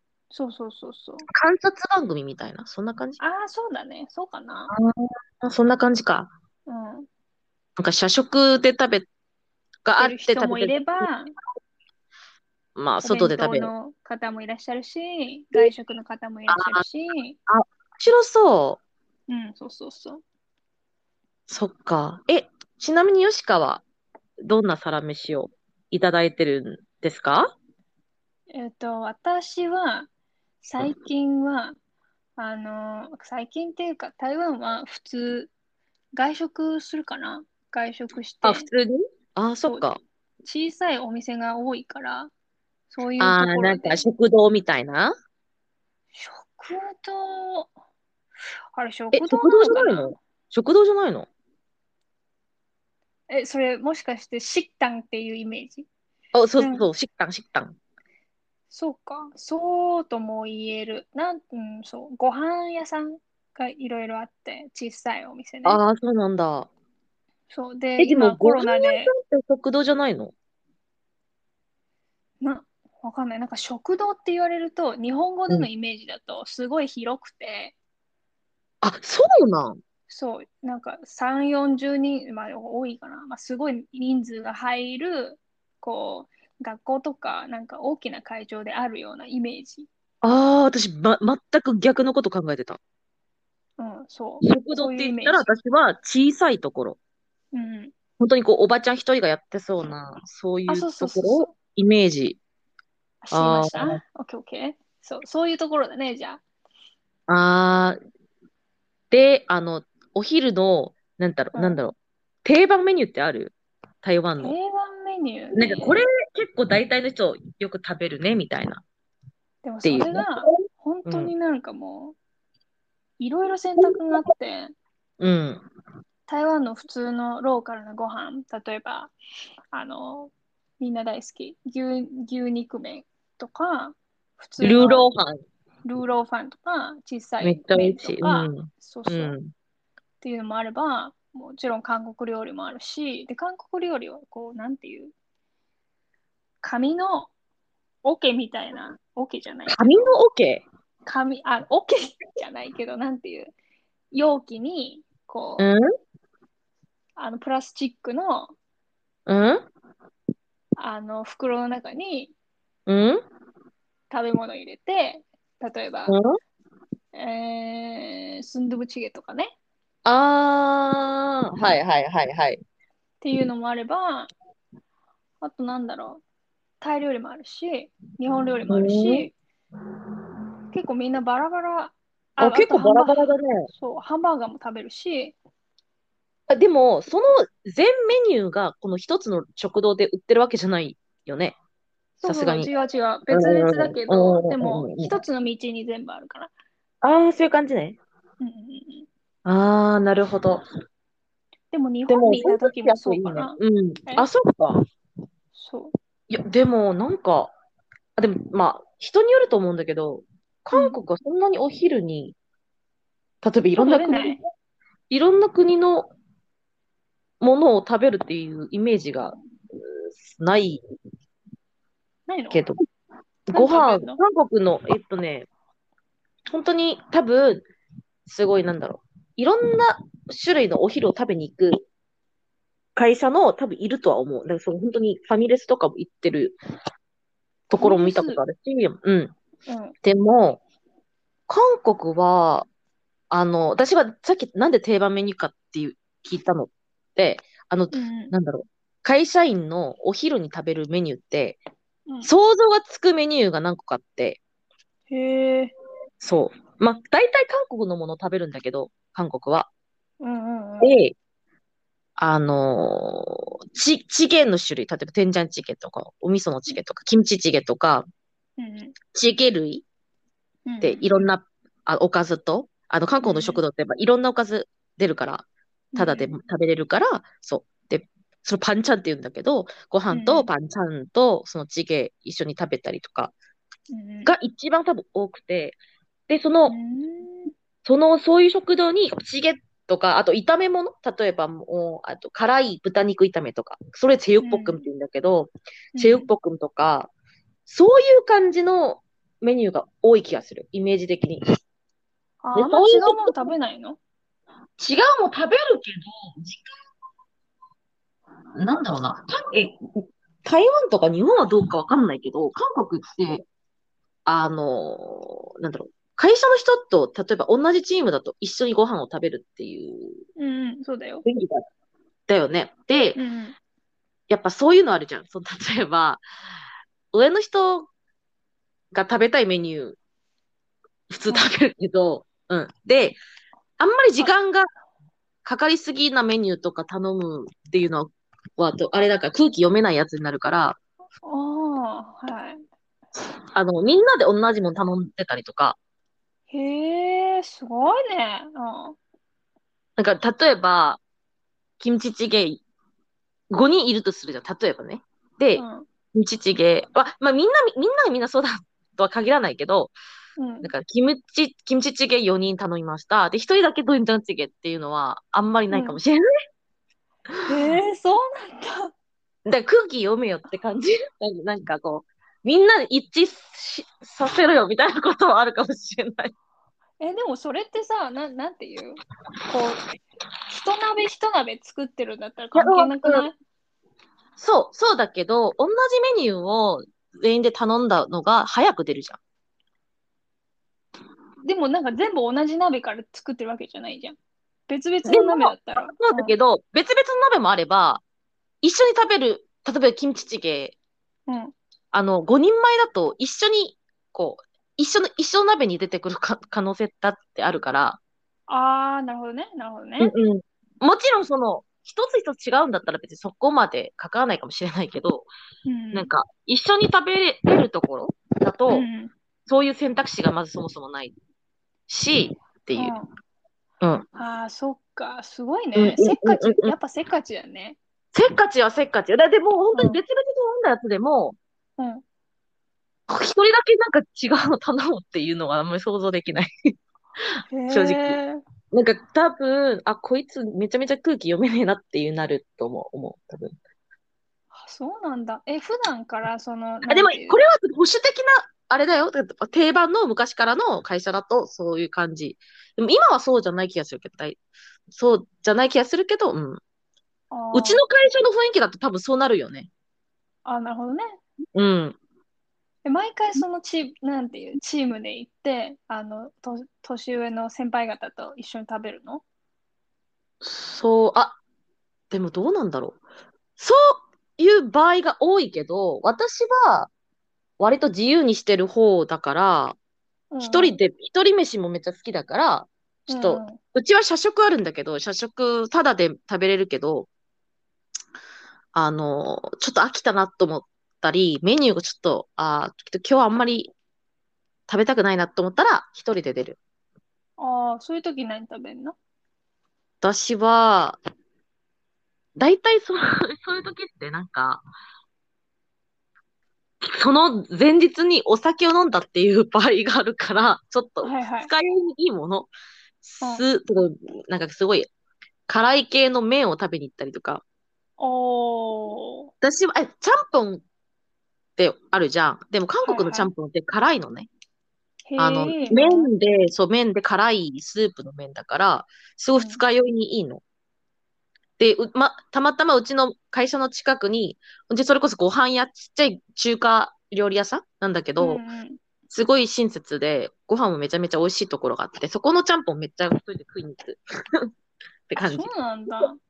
そうそうそうそう。観察番組みたいな。そんな感じああ、そうだね。そうかな。あそんな感じか。うん。なんか社食で食べ、がああってる食べ人もいてる。れば、まあ、お外で弁食当べる。面の方もいらっしゃるし、外食の方もいらっしゃるし、白そうん、そうそうそう。う。そっか。え、ちなみに吉川は、どんなサラメシをいただいてるんですかえっ、と、私は、最近は、あの、最近っていうか、台湾は普通、外食するかな外食して、あ、普通にあー、そうそっか。小さいお店が多いから、そういうとあこー、ろなんでか、食堂みたいな。食堂、あれ、食え、堂食堂じゃなないのかなの食堂じゃないのえ、それ、もしかして、シッタンっていうイメージあ、そううんそう、食堂、食堂。そうか、そうとも言える。なん、うん、そう、ご飯屋さんがいろいろあって、小さいお店ね。あー、そうなんだ。そうで、え、でも今コロナご飯で、って食堂じゃないのな、わかんない。なんか食堂って言われると、日本語でのイメージだと、すごい広くて、あ、そうなん。そう、なんか3、40人、まあ多いかな。まあすごい人数が入る、こう、学校とか、なんか大きな会場であるようなイメージ。あー、私、ま、全く逆のこと考えてた。うん、そう。食堂そっういうてイ言メったら、ージ。私は小さいところ。うん。本当にこう、おばちゃん一人がやってそうな、そういあ、うそうそうとこそうろそうを。イメージ。知りましあーた。オッケーオッケー。そう、そういうところだね、じゃあ。あー、で、あの、お昼の、なんだろう、うんなんだろう、定番メニューってある台湾定の。番メニュー、なね。んかこれ結構大体の人よく食べるね、みたいな。でもっそていれうが本当になんかもう、いろいろ選択があって、うん。台湾の普通のローカルなご飯、例えば、あの、みんな大好き、牛牛肉麺とか、普通のルーローハルーローファンとか、小さン、めっいちゃ美麺味しとい。うか、ん。そううそう、っん。ていうのもあれば、もちろん韓国料理もあるし、で、韓国料理はこう、なんていう、紙の桶みたいな、桶じゃない。紙の桶紙、あ、桶じゃないけど、なんていう、容器に、こう、うんあの、プラスチックの、うんあの、袋の中にうん食べ物入れて、例えば、うんえー、スンドゥブチゲとかね、っあー、はいはいはいはい。ていうのもあれば、あとなんだろう、タイ料理もあるし、日本料理もあるし、結構みんなバラバラ、あ、結構バラバラだね。ね。そう、ハンバーガーも食べるし、あでも、その全メニューがこの一つの食堂で売ってるわけじゃないよね。そうさそすうそがう、に。違う違う、別々だけど、うんでもう、ん一つの道に全部あるから。ああ、そういう感じね。うんうんうん、ああ、なるほど。でも、日で本も、にいた時もそうかねな。。うんえ。あ、そうか。そう。いや、でも、なんか、あ、でも、まあ、人によると思うんだけど、韓国はそんなにお昼に、例えばいろんな食べれ国、いろんな国のものを食べるっていうイメージがうんないないのけど、何ご飯、食べんの韓国の、えっとね、本当に多分、すごいなんだろう。いろんな種類のお昼を食べに行く会社の多分いるとは思う。だからその本当にファミレスとかも行ってるところも見たことあるし、うん。うん。でも、韓国は、あの、私がさっきなんで定番メニューかっていう聞いたのって、あの、うんなんだろう。会社員のお昼に食べるメニューって、うん。想像がつくメニューが何個かあって、へえ。そう。まあ、大体韓国のものを食べるんだけど、韓国は。うんうんうん。で、あのーチ、チゲの種類、例えば、天ジャンチゲとか、お味噌のチゲとか、キムチチゲとか、うんチゲ類うん。っていろんな、あ、おかずと、あの、韓国の食堂ってやっぱいろんなおかず出るから、ただでうん食べれるから、そう。で、そのパンチャンって言うんだけど、ご飯うんうとんパンチャンと、そのチゲ一緒に食べたりとか、うんが一番多分多くて、で、そのう、んその、そういう食堂に、チゲとか、あと炒め物、例えばもう、あと辛い豚肉炒めとか、それチェユッポックンって言うんだけど、チェユッポックンとか、そういう感じのメニューが多い気がする、イメージ的に。違うあであんまそうい違ううもの食べないのもん食べるけど、時間、なんだろうな、たえ、台湾とか日本はどうかわかんないけど、韓国って、あの、なんだろう、会社の人と、例えば同じチームだと一緒にご飯を食べるっていううんうん、そうだよ。便利だだよね。で、うんうん。やっぱそういうのあるじゃん。その例えば、上の人が食べたいメニュー、普通食べるけど、うん。で、あんまり時間がかかりすぎなメニューとか頼むっていうのは、とあれだから空気読めないやつになるから、ああ、はい。あの、みんなで同じもの頼んでたりとか、へえ、すごいね。うんなんか例えば、キムチチゲ5人いるとするじゃん。例えばね。で、うんキムチチゲは、まあみんな、みんながみんなそうだとは限らないけど、うんだ。から、キムチ、キムチチゲ4人頼みました。で、1人だけドンジャンチゲっていうのは、あんまりないかもしれない。へえ、そうなんだだ。から、空気読めよって感じ。 なんかなんかこう、みんなで一致しさせろよみたいなことはあるかもしれない。え、でもそれってさ、なん、なんていうこう、一鍋一鍋作ってるんだったら関係なくないそう、そうだけど、同じメニューを全員で頼んだのが早く出るじゃん。でもなんか全部同じ鍋から作ってるわけじゃないじゃん。別々の鍋だったら。そうだけど、別々の鍋もあれば、一緒に食べる、例えばキムチチゲ、うん。あの、5人前だと一緒に、こう、一緒の、一緒の鍋に出てくるか 可能性だってあるから、ああ、なるほどね。なるほどね。うんうんもちろんその、一つ一つ違うんだったら別にそこまでかからないかもしれないけど、うんなんか、一緒に食べれるところだと、うん、っそういう選択肢がまずそもそもないし、ってていう。。うんああ、そっか。すごいうんうんね。せっかうんちうん。うんやっぱせっかちだよね。せっかちはせっかちよ。だってもう本当にうん別々に頼んだやつでも、うん。一人だけなんか違うの頼むっていうのはあんまり想像できない。 正直直。なんか多分、あ、こいつめちゃめちゃ空気読めねえなっていうなるとも思う、多分。あそうなんだ。え、普段からその、あでも、これれは保守的な、あれだよ。だって定番の昔からの会社だとそういう感じ。でも今はそうじゃない気がするけど、だいそうじゃない気がするけど、うん。うちの会社の雰囲気だと多分そうなるよね。あー、なるほどね。うん。え毎回そのチーム、なんていう、チームで行って、あの、と年上の先輩方と一緒に食べるのそう、あ、でもどうなんだろう。そういう場合が多いけど、私は割と自由にしてる方だから、一人で、で、一人飯もめっちゃ好きだから、ちょっと、ううんちは社食あるんだけど、社食タダで食べれるけど、あの、ちょっと飽きたなと思ったり、メニューがちょっと、あーちょっと今日はあんまり食べたくないなと思ったら、一人で出る。うんああ、そういう時何食べんの私は、大体そう、 そういう時ってなんか、その前日にお酒を飲んだっていう場合があるから、ちょっとはいはい。使いにいいもの、酢とか、なんかすごい辛い系の麺を食べに行ったりとか、おー。私は、え、ちゃんぽんってあるじゃん。でも韓国のちゃんぽんって辛いのね。へあの、え。麺で、そう、麺で辛いスープの麺だから、すごいうん二日酔いにいいの。で、うま、たまたまうちの会社の近くに、で、それこそご飯屋、ちっちゃい中華料理屋さんなんだけうんど、うんすごい親切で、ご飯もめちゃめちゃ美味しいところがあって、そこのちゃんぽんめっちゃ一人で食いに行く。 ってあ、感じそ。うなんだ。